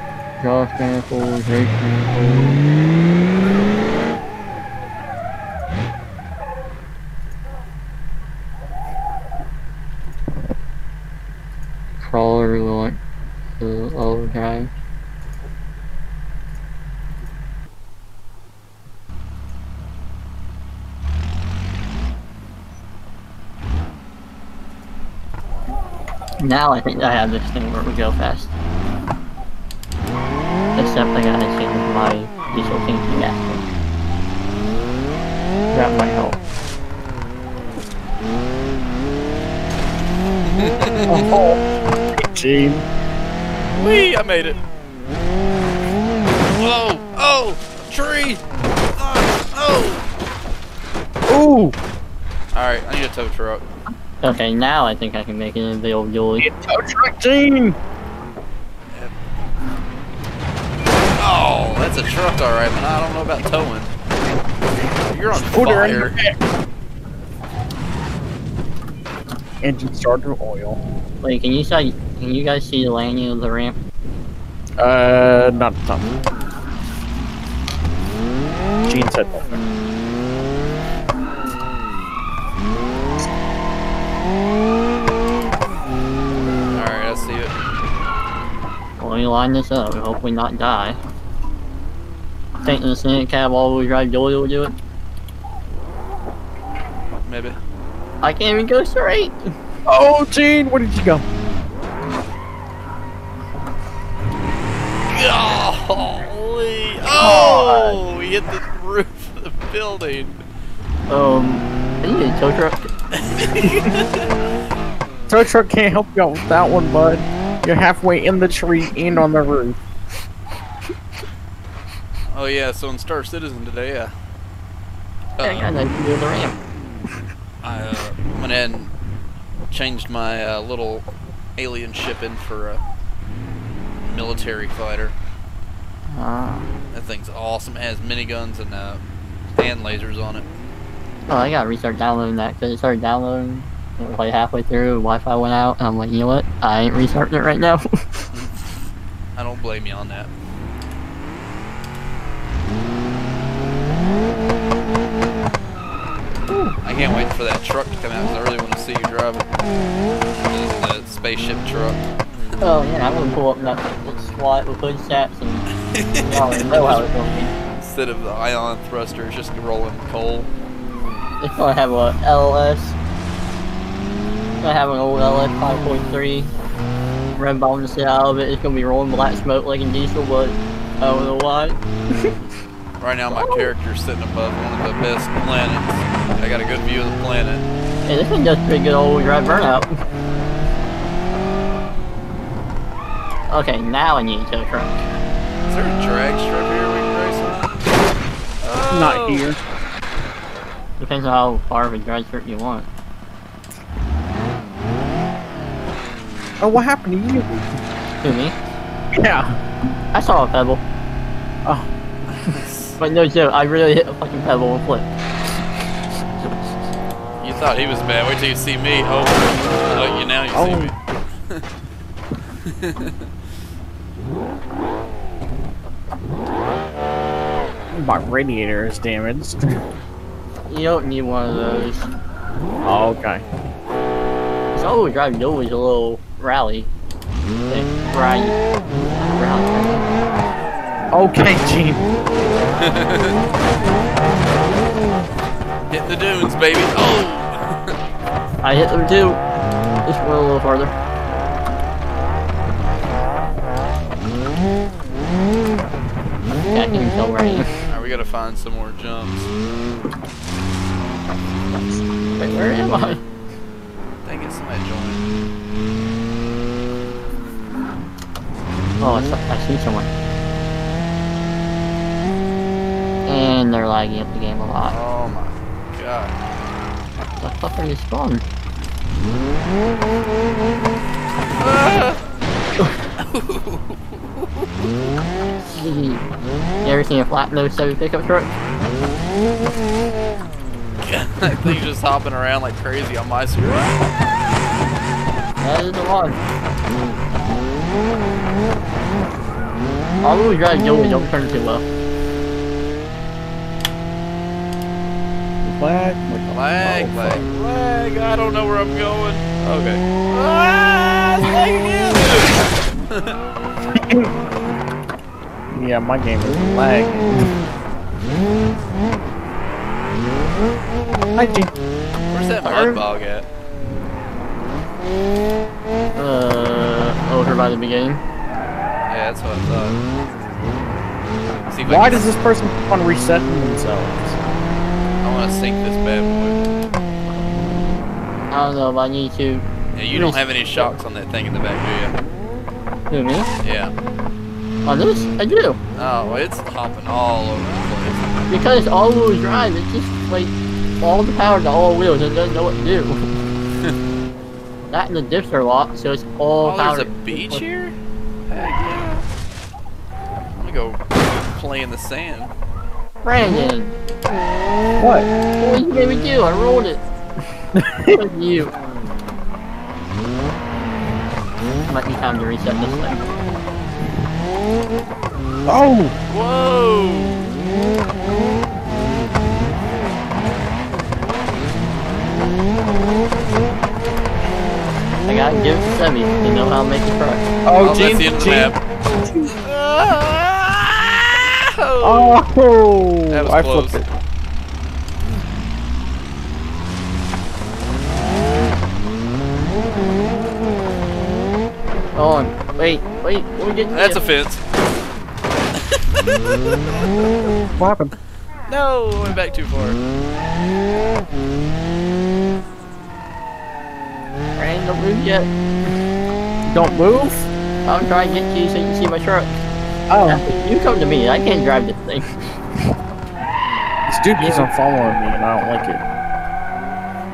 Jaw manifold, brake manifold. Crawler like the overdrive. Now I think I have this thing where we go fast. Except I gotta change my diesel tank to gas. That might help. oh, Gene. Whee! I made it. Whoa! Oh! Tree! Oh! oh. Ooh! Alright, I need a tow truck. Okay, now I think I can make it in the old dually. Tow truck, Gene! Oh, that's a truck, alright, but I don't know about towing. You're on Put her in your fire. head. Engine starter oil. Wait, can you see? Can you guys see the landing of the ramp? Uh, not something. Gene said nothing. Alright, I see it. Let me line this up and hopefully not die. I Think the Senate cab all-wheel drive dually will do it? Maybe. I can't even go straight. Oh, Gene, where did you go? Golly! Oh! We hit the roof of the building. Um, I need a tow truck. Tow truck can't help you out with that one, bud. You're halfway in the tree and on the roof. Oh yeah, so in Star Citizen today, yeah. I got Uh, nothing to do with the ramp. I uh, went in and changed my uh, little alien ship in for a military fighter. Ah. That thing's awesome. It has miniguns and uh, and lasers on it. Oh, I gotta restart downloading that because it started downloading. Like halfway through, Wi-Fi went out, and I'm like, you know what? I ain't restarting it right now. I don't blame you on that. I can't wait for that truck to come out because I really want to see you drive it. Spaceship truck. oh yeah, I'm gonna pull up that, that SWAT with hood straps and I know how it's gonna be. Instead of the ion thruster, it's just rolling coal. It's gonna have a LS. It's gonna have an old LS 5.3. Red bomb to sit out of it. It's gonna be rolling black smoke like in diesel, but I don't know why. Right now, my character's sitting above one of the best planets. I got a good view of the planet. Hey, this thing does pretty good old drive burnout. okay, now I need a tow truck. Is there a drag strip here we can race on? Not Oh! here. Depends on how far of a drag strip you want. Oh, what happened to you? To me, Yeah. I saw a pebble. Oh, But no joke, I really hit a fucking pebble and flipped. You thought he was bad. Wait till you see me. Oh, look, you now you Oh. see me. Oh. my radiator is damaged. You don't need one of those. oh, okay. This all-wheel drive is always a little rally. Thing. Rally. Rally. Okay, Gene. Hit the dunes, baby. Oh! I hit them too. Just went a little farther. Yeah, I can even tell where I am. Alright, we gotta find some more jumps. Wait, where am I? Dang it, somebody joined. Oh, I, saw, I see someone. And they're lagging up the game a lot. Oh my god. What the fuck are you spawned? you ever seen a flat nose Chevy pickup truck? that thing's just hopping around like crazy on my screen. That is the one. All we drive Joey don't turn too well. Flag. Lag, lag, lag. I don't know where I'm going. Okay. Ah, it's lagging again. Yeah, my game is lagging. Hi, Gene. Where's that mud bog at? Uh, by the beginning. Yeah, that's what I thought. See Why does this person keep on resetting themselves? I want to sink this bad boy. I don't know if I need to. Yeah, you don't have any shocks on that thing in the back, do Do me? you? Yeah. On this? I do. Oh, it's hopping all over the place. Because it's all-wheel drive, it's just like all the power to all wheels and doesn't know what to do. that and the diffs are locked, so it's all Oh, power. there's a beach here? Heck yeah. I'm gonna go play in the sand. Brandon, What? what did you made me do? I rolled it. Fuck you. Might be time to reset this thing. Oh! Whoa! I gotta give it to Semi to know how to make a truck. Oh, Oh, Gene, that's the end of the Gene. map. Oh! Oh! That was I close. flipped it. Hold on. Wait, wait, let me get to That's a fence. What happened? No, I went back too far. Brandon, don't move yet. Don't move? I'm trying to get you so you can see my truck. Oh. You come to me, I can't drive this thing. This dude keeps on following me and I don't like it.